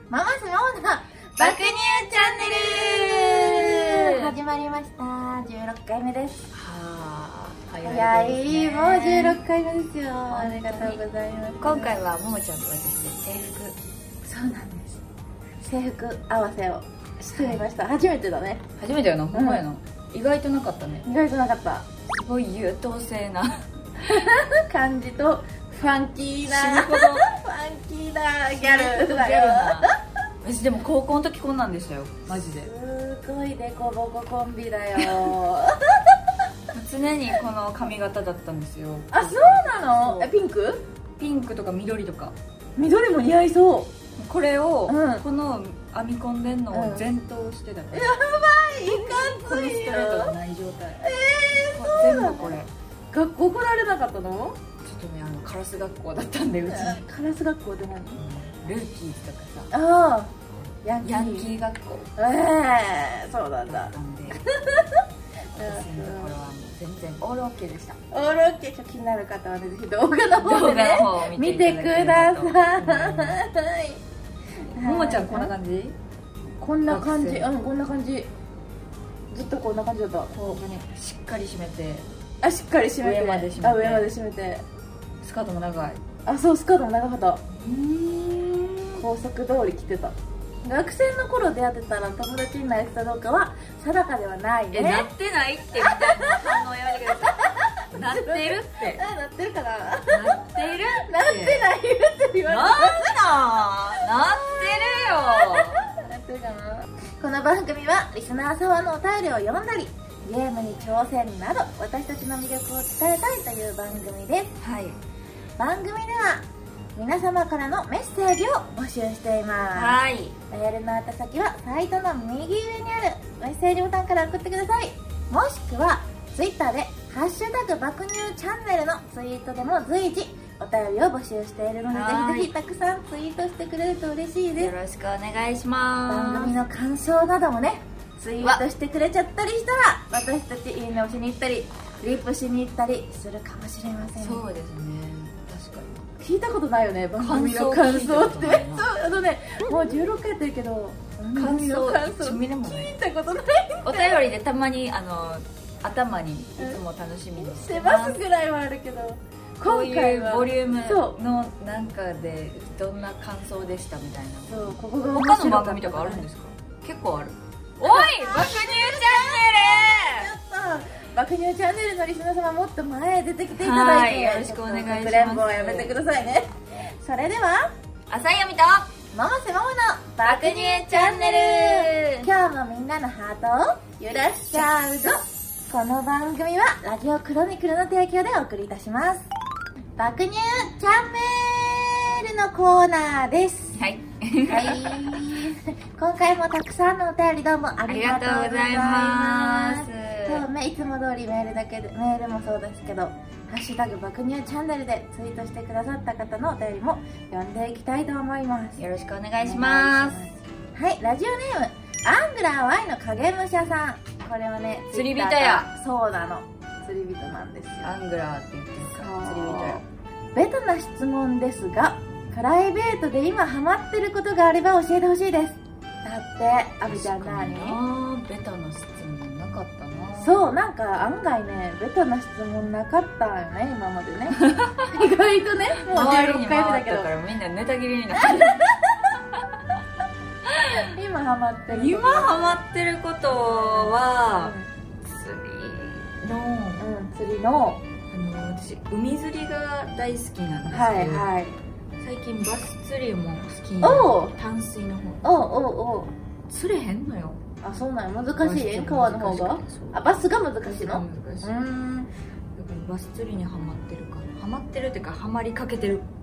ママスのオーナー爆乳チャンネル始まりました16回目ですはあいや早いいい、ですねもう16回目ですよ当あにりがとうございます今回はももちゃんと私で制そうなんです制服合わせをしてみました初めてだね服初めてやなほんまやな意外となかったね意外となかったすごい優等生な感じとファンキー死ぬなほどファンキーなギャルギャル だよな私でも高校の時こんなんでしたよマジですごいデコボココンビだよ常にこの髪型だったんですよ あそうなそうのえピンクピンクとか緑とか緑も似合いそうこれを、うんこの編み込んでんのうをん前頭してたから、いかこのストレートがない状態ええそうな全の部これちょ学校来られなかったっのとねあのカラス学校だったんでうち、カラス学校で何ルーキーズとかさああヤンキーヤンキー学校ええそうなんだだったんで私のところはもう全然オールオッケーでしたオールオッケーちょっと気になる方はねぜひ動画の方動で画ねの方を見見てていたくだけれだばと思いますさいももちゃんこんな感じこんな感じ学うんこんな感じずっとこんな感じだったこうしっかり締めてあしっかり締めて上まで締めてあ上まで締めてスカートも長いあそうスカートも長かったうん高速通り来てた学生の頃出会ってたら友達になれてたどうかは定かではないねえなってない ってみたいな反応やめてくださいなってるってあなってるかななっ なってるっててない言うてる言われなたんなんなってるよやってるかなこの番組はリスナー様のお便りを読んだりゲームに挑戦など私たちの魅力を伝えたいという番組ですはい番組では皆様からのメッセージを募集していまはいすメールの宛先はサイトの右上にあるメッセージボタンから送ってくださいもしくは Twitter で「ハッシュタグ爆乳チャンネル」のツイートでも随時お便りを募集しているのはでいぜひぜひたくさんツイートしてくれると嬉しいですよろしくお願いし番ま組すの感想などもねツイートしてくれちゃったりしたら私たちいいねをしに行ったりリップしに行ったりするかもしれませんそうですね確か聞いたことないよね番組の感感想想って そうあのねもう16回やってるけどに番感組の想感ち想みれもね聞いたことないお便りでたまにあの頭にいつも楽しみにししててまますすぐらいはあるけどこう今い回うはボリューそうムのなんかでどんな感想でしたみたいなそうここが面白他の番組とかあるんですすか結構あるおい爆乳チャンネル爆乳チャンネルのリスナー様もっと前へ出てきていただいてはいよろしくお願いしますかくれんぼはやめてくださいねそれでは浅井亜美とママセママの爆乳チャンネル今日もみんなのハートを揺らしちゃうぞこの番組はラジオクロニクルの提供でお送りいたします爆乳チャンネルのコーナーですはいはい今回もたくさんのお便りどうもあありりががととううごござざいいまますそうねいつも通りメールだけでメールもそうですけど「ハッシュタグ爆乳チャンネル」でツイートしてくださった方のお便りも読んでいきたいと思いますすよろしくお願いしますはいラジオネームアングラー Y の影武者さんこれはね釣り人 Twitter やからそうなの釣り人なんですよアングラーって言ってるから釣り人やベタな質問ですがプライベートで今ハマってることがあれば教えてほしいですだってアビちゃん何あベタな質問なかったなうそうなんか案外ねベタな質問なかったよね今まで ね意外とねもう周り16に回目だ回っけたかどらみんなネタ切れになってる今ハマって る今ハマってることはう釣りのあん、うん、釣りのの私海釣りが大好きなんですけど、はいはい最近バス釣りも好きおう淡水の方おうおうおう釣れへんのよあそうなんや難しいバス釣り川の方が難しくてそうあバスが難しいの難しういーんだからバス釣りにはまってるかなはまってるっていうかはまりかけてる